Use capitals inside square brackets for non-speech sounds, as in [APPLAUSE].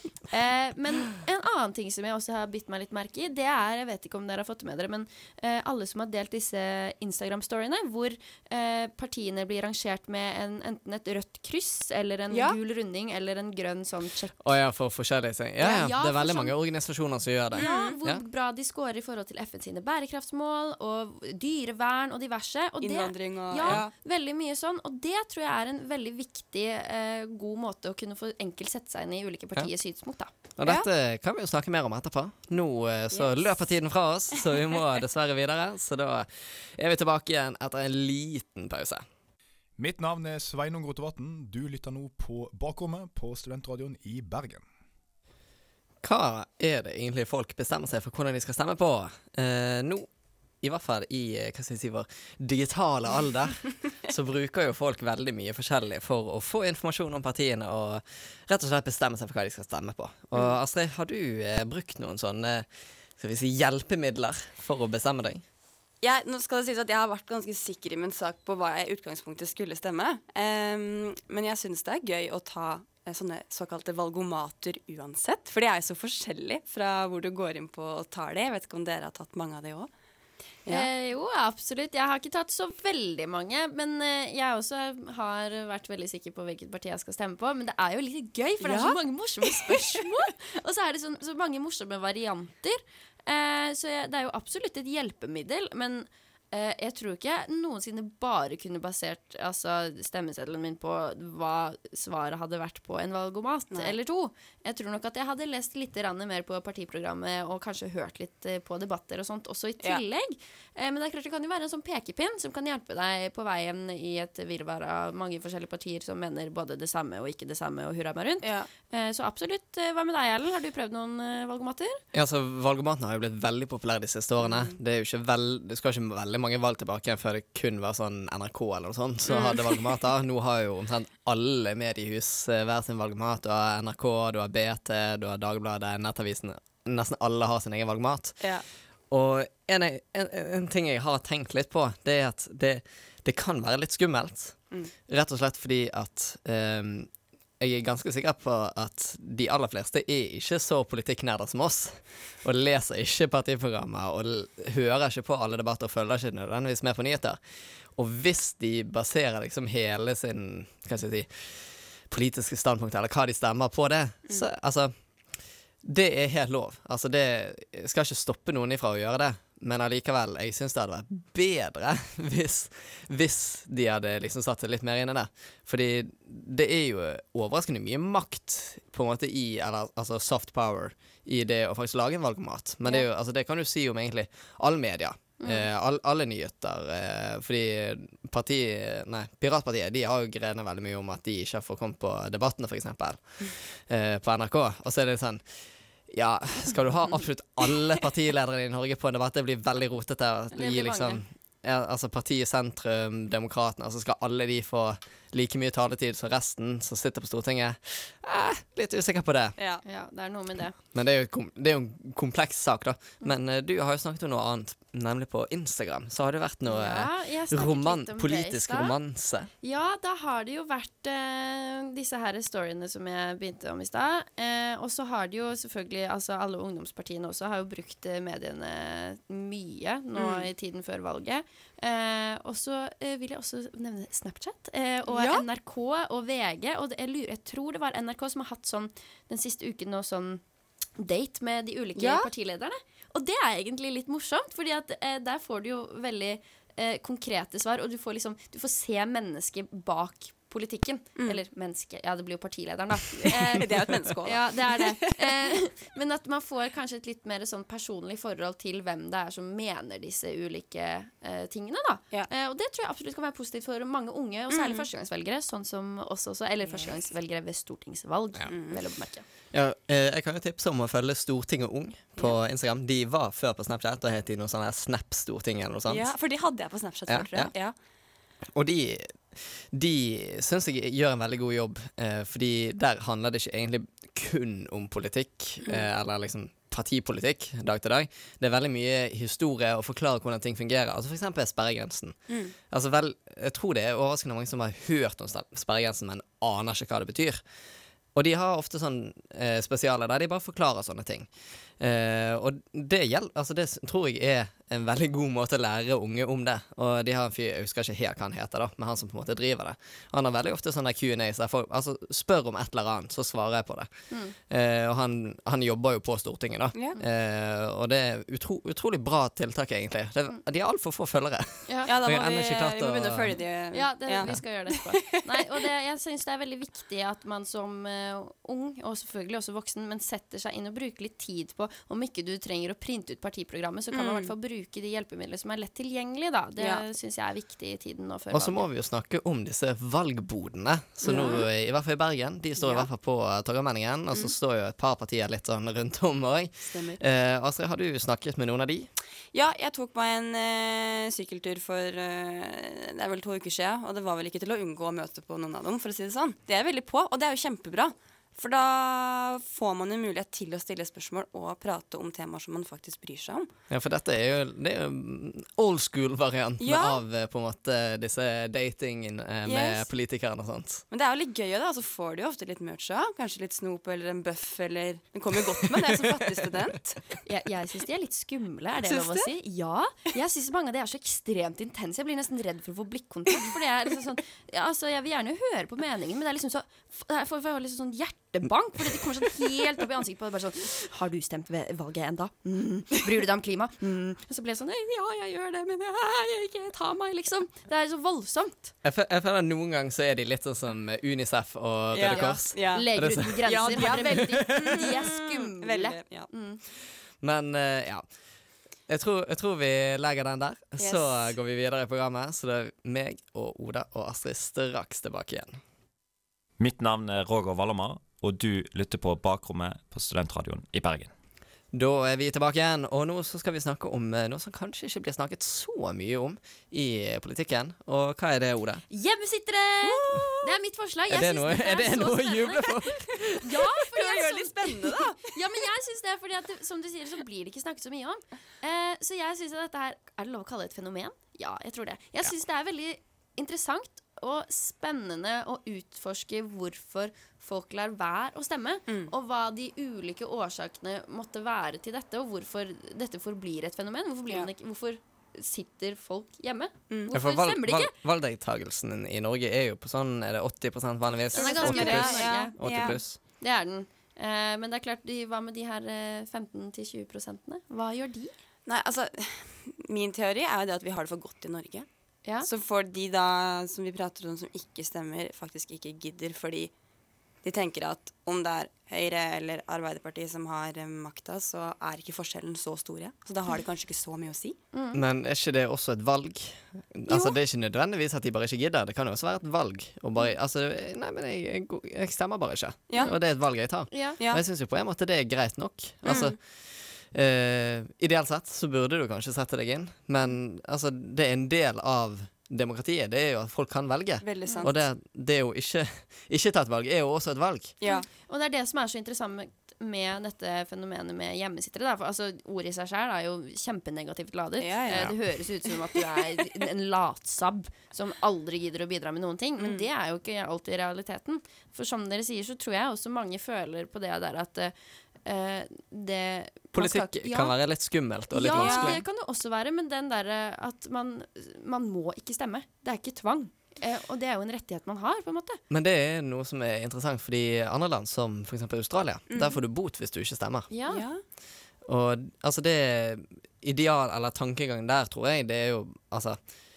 Eh, men en annen ting som jeg også har bitt meg litt merke i, det er Jeg vet ikke om dere har fått det med dere, men eh, alle som har delt disse Instagram-storyene, hvor eh, partiene blir rangert med en, enten et rødt kryss eller en Ja. gul runding eller en grønn sånn check. Å ja, for forskjellige ting. Ja, ja. Ja, Det er veldig sånn- mange organisasjoner som gjør det. Ja, hvor Ja. bra de scorer i forhold til FN sine bærekraftsmål og dyrevern og diverse. Og Innvandring og- ja, ja. veldig mye sånn. Og det tror jeg er en veldig viktig, eh, god måte å kunne få enkelt sette seg inn i ulike partiers synspunkt. Da. Og dette kan vi jo snakke mer om etterpå. Nå eh, så Yes. løper tiden fra oss, så vi må [LAUGHS] dessverre videre. Så da er vi tilbake igjen etter en liten pause. Mitt navn er Sveinung Rotevatn. Du lytter nå på Bakrommet på Studentradioen i Bergen. Hva er det egentlig folk bestemmer seg for hvordan de skal stemme på? Eh, nå, i hvert fall i eh, hva skal jeg si, vår digitale alder, så [LAUGHS] bruker jo folk veldig mye forskjellig for å få informasjon om partiene og rett og slett bestemme seg for hva de skal stemme på. Og Mm. Astrid, har du eh, brukt noen sånne skal vi si, hjelpemidler for å bestemme deg? Jeg, nå skal det sies at jeg har vært ganske sikker i min sak på hva jeg i utgangspunktet skulle stemme. Um, men jeg syns det er gøy å ta eh, sånne såkalte valgomater uansett. For de er jo så forskjellige fra hvor du går inn på og tar det. Jeg vet ikke om dere har tatt mange av de òg? Eh, jo, absolutt. Jeg har ikke tatt så veldig mange. Men eh, jeg også har vært veldig sikker på hvilket parti jeg skal stemme på. Men det er jo litt gøy, for det er så mange morsomme spørsmål. [LAUGHS] Og så er det så, så mange morsomme varianter. Eh, så jeg, det er jo absolutt et hjelpemiddel. Men eh, jeg tror ikke jeg noensinne bare kunne basert altså, stemmeseddelen min på hva svaret hadde vært på en valgomat Nei. eller to. Jeg tror nok at jeg hadde lest litt mer på partiprogrammet og kanskje hørt litt eh, på debatter og sånt også i Ja. tillegg. Eh, men det er klart det kan jo være en sånn pekepinn som kan hjelpe deg på veien i et virvar av mange forskjellige partier som mener både det samme og ikke det samme og hurra meg rundt. Eh, så absolutt. Eh, Hva med deg, Erlend? Har du prøvd noen eh, valgomater? Ja, altså Valgomatene har jo blitt veldig populære de siste årene. Det, er jo ikke vel, det skal ikke veldig mange valg tilbake igjen før det kun var sånn NRK eller noe sånt som hadde hadde da. [LAUGHS] Nå har jo omtrent alle mediehus eh, hver sin valgmat. Du har NRK, du har BT, du har Dagbladet, Nettavisen. Nesten alle har sin egen valgmat. Ja. Og en, en, en ting jeg har tenkt litt på, det er at det, det kan være litt skummelt. Mm. Rett og slett fordi at ehm, jeg er ganske sikker på at de aller fleste er ikke så politikknerder som oss. Og leser ikke partiprogrammer og hører ikke på alle debatter og følger ikke nødvendigvis med på nyheter. Og hvis de baserer liksom hele sin hva skal jeg si, politiske standpunkt, eller hva de stemmer på det, så altså Det er helt lov. Altså det skal ikke stoppe noen ifra å gjøre det, men allikevel, jeg syns det hadde vært bedre [LAUGHS] hvis, hvis de hadde liksom satt seg litt mer inn i det. Fordi det er jo overraskende mye makt på en måte i Eller altså soft power i det å faktisk lage en valgomat. Men det, jo, altså, det kan du si om egentlig all media. Mm. Eh, all, alle nyheter. Eh, fordi parti, nei, Piratpartiet de har jo grenet veldig mye om at de ikke får kommet på Debattene, f.eks. Eh, på NRK. Og så er det sånn Ja, skal du ha absolutt alle partiledere i Norge på en debatt? Det blir veldig rotete. Gi blir liksom ja, altså partiet Sentrum, Demokratene, altså skal alle de få like mye taletid som resten som sitter på Stortinget? Eh, litt usikker på det. Ja. det er noe med det. Men det er jo, kom- det er jo en kompleks sak, da. Men uh, du har jo snakket om noe annet, nemlig på Instagram. Så har det vært noe Ja, eh, roman politisk det romanse. Ja, da har det jo vært eh, disse her storyene som jeg begynte om i stad. Eh, og så har det jo selvfølgelig altså Alle ungdomspartiene også har jo brukt eh, mediene mye nå Mm. i tiden før valget. Eh, og så eh, vil jeg også nevne Snapchat eh, og Ja. NRK og VG. Og det, jeg, lurer, jeg tror det var NRK som har hatt sånn den siste uken nå sånn date med de ulike Ja. partilederne. Og det er egentlig litt morsomt, Fordi at eh, der får du jo veldig eh, konkrete svar, og du får liksom Du får se mennesket bak politikken. Eller menneske Ja, det blir jo partilederen, da. [LAUGHS] Eh, Det er jo et menneske også, da. Ja, det er det. Eh, men at man får kanskje et litt mer sånn personlig forhold til hvem det er som mener disse ulike eh, tingene, da. Eh, og det tror jeg absolutt kan være positivt for mange unge, og særlig Mm. førstegangsvelgere, sånn som oss også. Eller førstegangsvelgere ved stortingsvalg, vel å bemerke. Ja, eh, jeg kan jo tipse om å følge Stortinget Ung på Instagram. De var før på Snapchat, da het de noe sånn Snap-Stortinget eller noe sånt. Ja, for de hadde jeg på Snapchat Ja, før, tror jeg. Ja. Og de, de syns jeg gjør en veldig god jobb, eh, fordi der handler det ikke egentlig kun om politikk, Mm. eh, eller liksom partipolitikk dag til dag. Det er veldig mye historie og forklare hvordan ting fungerer. Altså eksempel sperregrensen. Mm. Altså vel, Jeg tror det er overraskende mange som har hørt om sperregrensen, men aner ikke hva det betyr. Og de har ofte sånn eh, spesialer der de bare forklarer sånne ting. Eh, og det gjelder Altså det tror jeg er en veldig god måte å lære unge om det. Og de har en fyr, jeg husker ikke helt hva han heter, da, men han som på en måte driver det. Han har veldig ofte sånne Q&As der folk altså, spør om et eller annet, så svarer jeg på det. Mm. Uh, og han, han jobber jo på Stortinget, da. Yeah. Uh, og det er utro, utrolig bra tiltak, egentlig. Det, de har altfor få følgere. Ja. Ja, da må vi, vi må begynne å følge de Ja, det, Ja. vi skal gjøre det [LAUGHS] etterpå. Nei, og det, jeg syns det er veldig viktig at man som eh, ung, og selvfølgelig også voksen, men setter seg inn og bruker litt tid på Om ikke du trenger å printe ut partiprogrammet, så kan man i Mm. hvert fall bruke de hjelpemidlene som er lett tilgjengelige, da. Det Ja. syns jeg er viktig i tiden nå før Og så må vi jo snakke om disse valgbodene. Så nå, i hvert fall i Bergen, de står i hvert fall på uh, Torgallmenningen. Og så står jo et par partier litt sånn rundt om òg. Stemmer. Eh, Astrid, har du snakket med noen av de? Ja, jeg tok meg en eh, sykkeltur for eh, det er vel to uker siden, og det var vel ikke til å unngå å møte på noen av dem, for å si det sånn. Det er veldig på, og det er jo kjempebra. For da får man jo mulighet til å stille spørsmål og prate om temaer som man faktisk bryr seg om. Ja, for dette er jo, det er jo old school-varianten Ja. av eh, på en måte disse datingene eh, med Yes. politikerne og sånt. Men det er jo litt gøy, da. Så får du jo ofte litt merch òg. Kanskje litt snop eller en bøff eller Den kommer jo godt med det som fattig student. [LAUGHS] Jeg, jeg syns de er litt skumle, er det Syns lov å si? Ja. Jeg syns mange av de er så ekstremt intense. Jeg blir nesten redd for å få blikkontakt. For det er liksom sånn ja, altså, Jeg vil gjerne høre på meningen, men det er liksom så Jeg får, får liksom sånn hjertebank. Fordi de kommer sånn helt opp i ansiktet på deg. Bare sånn Har du stemt ved valget enda? Mm. Bryr du deg om klima? Mm. Og så blir jeg sånn Ja, jeg gjør det, men jeg, ikke ta meg, liksom. Det er så voldsomt. Jeg, jeg føler at Noen ganger så er de litt sånn som Unicef og Røde Kors. Leger Er Leger uten grenser. Ja, de er veldig- de? Er skumle. Veldig, ja. Mm. Men eh, ja. Jeg tror, jeg tror vi legger den der. Så går vi videre i programmet. Så det er meg og Oda og Astrid straks tilbake igjen. Mitt navn er Roger Vallermar, og du lytter på Bakrommet på Studentradioen i Bergen. Da er vi tilbake igjen, og nå så skal vi snakke om eh, noe som kanskje ikke blir snakket så mye om i politikken. Og hva er det, ordet? Hjemmesittere! Det er mitt forslag. Er det noe, det er det noe å juble for? [LAUGHS] Ja, for jeg gjør det så- litt spennende, da. [LAUGHS] Ja, men jeg syns det, fordi at det, som du sier, så blir det ikke snakket så mye om. Eh, så jeg synes at dette her Er det lov å kalle det et fenomen? Ja, jeg tror det. Jeg synes det er veldig interessant og spennende å utforske hvorfor folk lar være å stemme, Mm. og hva de ulike årsakene måtte være til dette, og hvorfor dette forblir et fenomen. Hvorfor, blir Ja. man ikke, hvorfor sitter folk hjemme? Mm. Ja, Hvorfor valg, stemmer de valg, ikke? valgdeltakelsen i Norge er jo på sånn Er det 80 vanligvis? Den er ganske 80 pluss. ja. 80 pluss. Det er den. Eh, men det er klart, de, hva med de her eh, 15-20 prosentene? Hva gjør de? Nei, altså Min teori er jo det at vi har det for godt i Norge. Ja. Så får de da som vi prater om som ikke stemmer, faktisk ikke gidder fordi de tenker at om det er Høyre eller Arbeiderpartiet som har eh, makta, så er ikke forskjellen så store. Så da har det kanskje ikke så mye å si. Men er ikke det også et valg? Altså Det er ikke nødvendigvis at de bare ikke gidder. Det kan jo også være et valg. Og bare, altså, nei, men jeg, jeg, jeg stemmer bare ikke. Ja. Og det er et valg jeg tar. Ja. Ja. Og jeg syns jo på en måte det er greit nok. Altså eh, Ideelt sett så burde du kanskje sette deg inn, men altså, det er en del av demokratiet. Det er jo at folk kan velge. Veldig sant. Og det, det er jo ikke [LAUGHS] Ikke ta et valg er jo også et valg. Og det er det som er så interessant med, dette fenomenet med hjemmesittere. Da. For altså, Ordet i seg sjøl er jo kjempenegativt ladet. Ja, ja. Eh, Det høres ut som at du er en latsabb som aldri gidder å bidra med noen ting. Men Mm. det er jo ikke alltid realiteten. For som dere sier, så tror jeg også mange føler på det der at eh, det Politikk skal Politikk kan være litt skummelt og litt ja, vanskelig. det kan det også være, men den derre at man, man må ikke stemme. Det er ikke tvang. Eh, og det er jo en rettighet man har, på en måte. Men det er noe som er interessant, fordi andre land, som f.eks. Australia, mm. der får du bot hvis du ikke stemmer. Ja. Og altså det ideal, eller tankegangen der, tror jeg, det er jo altså